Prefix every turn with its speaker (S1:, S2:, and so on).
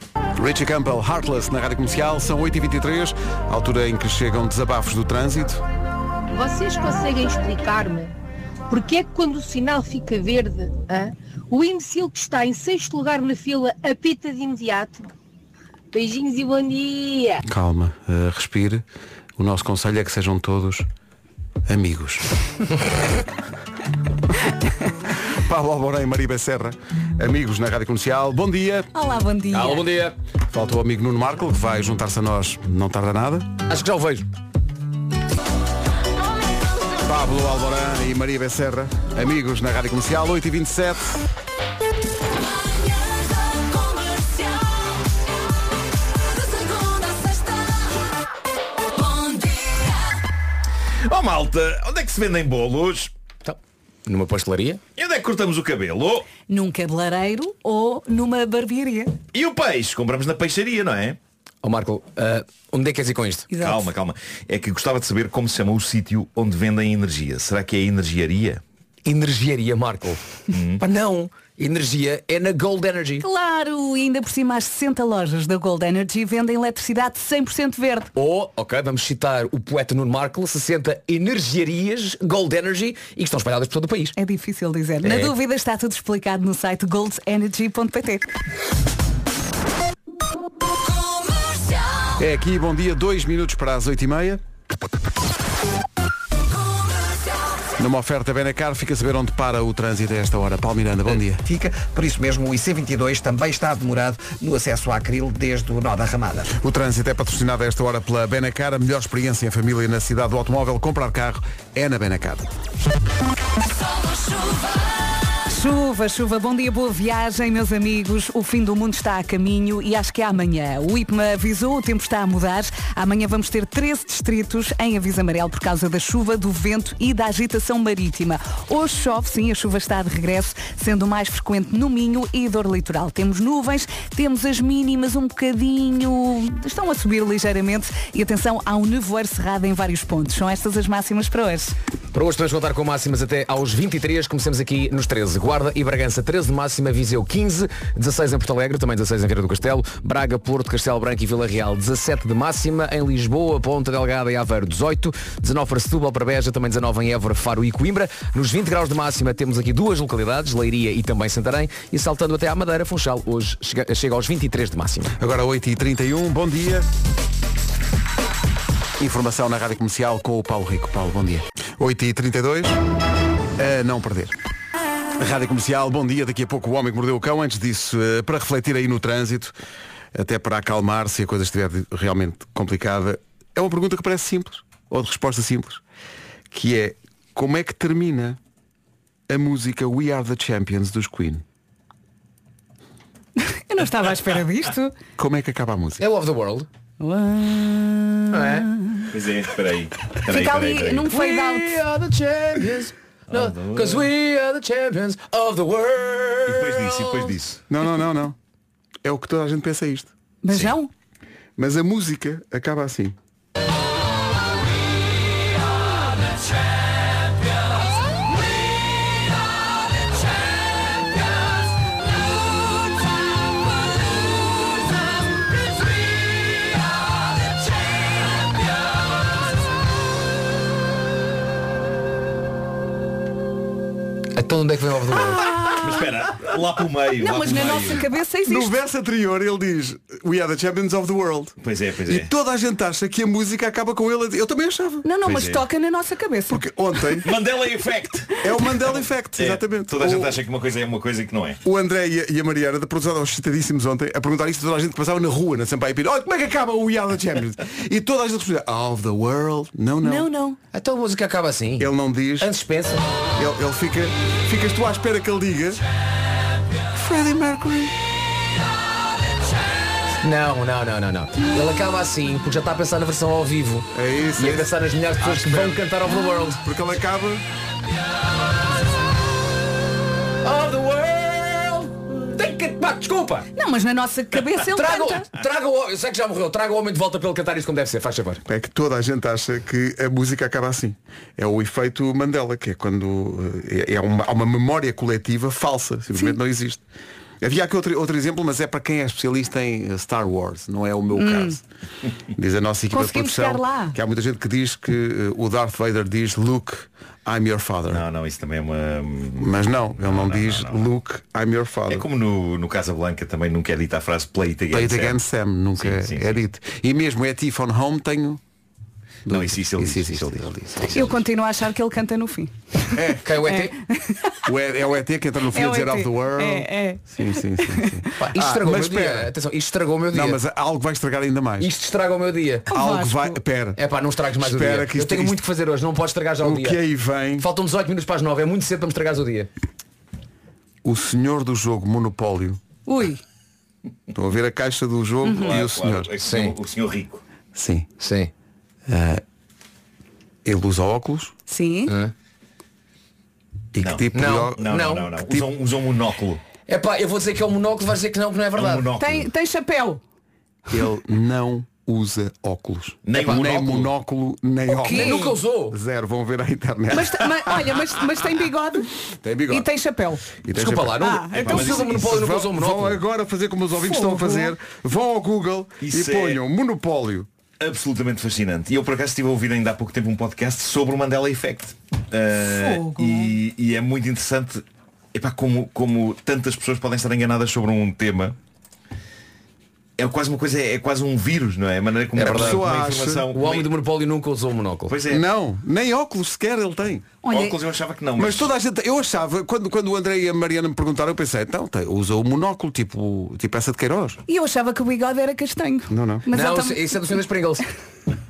S1: Richie Campbell, Heartless, na Rádio Comercial, são 8h23, altura em que chegam desabafos do trânsito.
S2: Vocês conseguem explicar-me porque é que quando o sinal fica verde, hã, o imbecil que está em sexto lugar na fila apita de imediato? Beijinhos e bom dia!
S1: Calma, eh, respire. O nosso conselho é que sejam todos amigos. Paulo Alborém, Maria Becerra, amigos na Rádio Comercial, bom dia.
S3: Olá, bom dia.
S1: dia. Falta o amigo Nuno Marco, que vai juntar-se a nós, não tarda nada. Acho que já o vejo. Pablo Alborán e Maria Becerra, amigos na Rádio Comercial, 8h27.
S4: Oh malta, onde é que se vendem bolos? Então, Numa pastelaria? E onde é que cortamos o cabelo?
S3: Num cabeleireiro ou numa barbearia.
S4: E o peixe? Compramos na peixaria, não é? Ó Marco, onde é que queres ir com isto?
S3: Exato.
S4: Calma, calma. É que gostava de saber como se chama o sítio onde vendem energia. Será que é energiaria?
S5: Energiaria, Marco. Pá, não. Energia é na Gold Energy.
S3: Hum. Claro, e ainda por cima as 60 lojas da Gold Energy vendem eletricidade 100% verde.
S5: Ou, Oh, ok, vamos citar o poeta Nuno Marco, 60 energiarias Gold Energy e que estão espalhadas por todo o país.
S3: É difícil dizer. Na
S5: É.
S3: dúvida está tudo explicado no site goldenergy.pt.
S1: É aqui, bom dia, dois minutos para as 8h30. Numa oferta Benacar, fica a saber onde para o trânsito a esta hora. Paulo Miranda, bom dia.
S6: Fica, por isso mesmo o IC22 também está demorado no acesso à Acril desde o nó da Ramada.
S1: O trânsito é patrocinado a esta hora pela Benacar, a melhor experiência em família na cidade do automóvel. Comprar carro é na Benacar.
S3: Chuva, chuva, bom dia, boa viagem, meus amigos. O fim do mundo está a caminho e acho que é amanhã. O IPMA avisou, o tempo está a mudar. Amanhã vamos ter 13 distritos em aviso amarelo por causa da chuva, do vento e da agitação marítima. Hoje chove, sim, a chuva está de regresso, sendo mais frequente no Minho e dor litoral. Temos nuvens, temos as mínimas um bocadinho. estão a subir ligeiramente e atenção, há um nevoeiro cerrado em vários pontos. São estas as máximas para hoje.
S5: Para hoje podemos contar com máximas até aos 23, começamos aqui nos 13. Guarda e Bragança 13 de máxima, Viseu 15, 16 em Porto Alegre, também 16 em Vieira do Castelo, Braga, Porto, Castelo Branco e Vila Real 17 de máxima, em Lisboa, Ponta Delgada e Aveiro 18, 19 para Setúbal, para Beja, também 19 em Évora, Faro e Coimbra. Nos 20 graus de máxima temos aqui duas localidades, Leiria e também Santarém, e saltando até à Madeira, Funchal, hoje chega, chega aos 23 de máxima.
S1: Agora 8h31, bom dia. Informação na Rádio Comercial com o Paulo Rico. Paulo, bom dia. 8h32, a não perder. Rádio Comercial, bom dia. Daqui a pouco o Homem que Mordeu o Cão. Antes disso, eh, para refletir aí no trânsito, até para acalmar se a coisa estiver de- realmente complicada, é uma pergunta que parece simples, ou de resposta simples, que é como é que termina a música We Are the Champions dos Queen?
S3: Eu não estava à espera disto.
S1: Como é que acaba a música?
S5: É Love the World.
S4: Não é? Pois é, espera aí. Espera aí,
S3: Fica
S4: espera aí,
S3: ali
S4: espera aí.
S3: num fade out.
S5: No, 'cause we are the champions of the world.
S4: Depois disso, e depois disso.
S1: Não, não, não, não. É o que toda a gente pensa isto.
S3: Mas não?
S1: Mas a música acaba assim.
S5: Então onde é que vem Love the World?
S4: Mas espera, lá pelo meio.
S3: Não,
S4: lá
S3: mas na
S4: pelo meio.
S3: nossa cabeça existe.
S1: No verso anterior ele diz We are the champions of the world.
S4: Pois é, pois
S1: E
S4: é.
S1: toda a gente acha que a música acaba com ele. a dizer- Eu também achava.
S3: Não, não,
S4: Pois
S3: mas
S4: é.
S3: toca na nossa cabeça.
S1: Porque ontem.
S4: Mandela Effect.
S1: É o Mandela Effect,
S4: É,
S1: exatamente.
S4: Toda a gente
S1: O-
S4: acha que uma coisa é uma coisa e que não é.
S1: O André e a, e a Mariana da produção estavam excitadíssimos ontem a perguntar isto a toda a gente que passava na rua, na Sampaio Pina. Olha como é que acaba o We Are the Champions. e toda a gente respondia, of the world. Não, não.
S3: Não, não.
S1: Então a música acaba assim. Ele não diz. Antes pensa. Ele, ele fica. Ficas tu à espera que ele diga. Freddie Mercury.
S5: Não, não, não, não, não. Ele acaba assim, porque já está a pensar na versão ao vivo.
S1: É isso.
S5: E
S1: é
S5: a pensar nas milhares de pessoas que vão cantar Over the World.
S1: Porque ele acaba.
S5: Of the World! Tem que. Pá, desculpa!
S3: Não, mas na nossa cabeça ele
S5: traga,
S3: canta.
S5: traga o. Eu sei que já morreu, traga o homem de volta para ele cantar isso como deve ser, faz favor.
S1: É que toda a gente acha que a música acaba assim. É o efeito Mandela, que é quando eh, é é uma, há uma memória coletiva falsa, simplesmente não existe. Havia aqui outro, outro exemplo, mas é para quem é especialista em eh, Star Wars, não é o meu
S3: Hum.
S1: caso. Diz a nossa equipa de
S3: Conseguimos
S1: produção
S3: chegar lá.
S1: que há muita gente que diz que eh, o Darth Vader diz Luke, I'm your father. Não,
S4: não, isso também é uma.
S1: Mas não, ele não, diz Luke, I'm your father.
S4: É como no, no Casablanca também nunca é dita a frase Play it again.
S1: Play it
S4: Sam.
S1: again Sam, nunca
S4: Sim, sim,
S1: é dito. E mesmo é Tiff on Home tenho.
S4: Não, isso, isso ele diz. isso ele diz.
S3: Eu continuo a achar que ele canta no fim.
S1: É,
S5: quem o ET?
S1: O E- É. o ET que entra no fim
S3: É
S1: a
S3: o
S1: dizer
S3: ET.
S1: of the world.
S3: É, é.
S1: Sim, sim, sim. sim.
S5: Pá, isto
S1: Ah,
S5: estragou o
S1: mas
S5: meu dia.
S1: espera.
S5: Atenção, isto estragou o meu dia.
S1: Não, mas algo vai estragar ainda mais.
S5: Isto estraga o meu dia.
S1: Oh, Algo Vasco. vai- pera.
S5: É pá, não estragues mais
S1: Espera
S5: o dia.
S1: que
S5: Eu
S1: isto-
S5: tenho
S1: isto-
S5: muito que fazer hoje, não podes estragar já o,
S1: O
S5: dia.
S1: que é aí vem?
S5: Faltam 18 minutos para as 9, é muito cedo para me estragares o dia.
S1: O senhor do jogo Monopólio.
S3: Ui.
S1: Estão a ver a caixa do jogo
S5: Uhum.
S1: e
S5: Claro,
S1: o senhor.
S5: claro. É que Sim.
S4: O senhor rico.
S1: Sim.
S5: Sim.
S1: Ah, ele usa óculos.
S3: Sim.
S1: E que tipo de
S5: Não,
S1: ó-
S5: não, não, não, não.
S1: que tipo-
S4: Usam um monóculo.
S5: É pá, eu vou dizer que é um monóculo, vais dizer que não, que não é verdade.
S3: Tem, tem chapéu.
S1: Ele não usa óculos.
S5: Nem
S1: Epá, nem
S5: monóculo?
S1: monóculo, nem
S3: O quê?
S1: óculos.
S3: Nunca
S5: usou. tá-
S1: Zero, vão ver à internet.
S3: Mas, te- mas- olha, mas, mas tem bigode
S1: Tem bigode.
S3: e tem chapéu.
S1: E tem
S5: Desculpa
S1: chapéu.
S5: lá, não- Ah, é então
S1: mas
S5: se usa
S1: isso-
S5: monopólio,
S1: isso
S5: nunca usou
S1: vão-
S5: monóculo.
S1: Vão agora fazer como os ouvintes estão a
S5: Fogo.
S1: fazer. Vão ao Google
S4: Isso
S1: e
S4: é-
S1: ponham monopólio.
S4: Absolutamente fascinante. E eu por acaso estive a ouvir ainda há pouco tempo um podcast sobre o Mandela Effect. Ah,
S3: Fogo.
S4: e, e é muito interessante epá, como, como tantas pessoas podem estar enganadas sobre um tema. É quase uma coisa, é quase um vírus, não é? A maneira como
S5: É
S4: verdade,
S5: verdade.
S4: como a informação.
S5: O homem do monopólio nunca usou o monóculo.
S4: Pois é.
S1: Não, nem óculos sequer ele tem.
S4: Olha- Óculos eu achava que não,
S1: Mas...
S4: mas-
S1: toda a gente, eu achava, quando, quando o André e a Mariana me perguntaram, eu pensei, então, tem- usa o monóculo, tipo, tipo essa de Queiroz.
S3: E eu achava que o bigode era castanho.
S1: Não, não.
S3: Mas
S5: não,
S3: ele
S5: isso-
S3: também-
S5: isso é do Senhor das Pringles.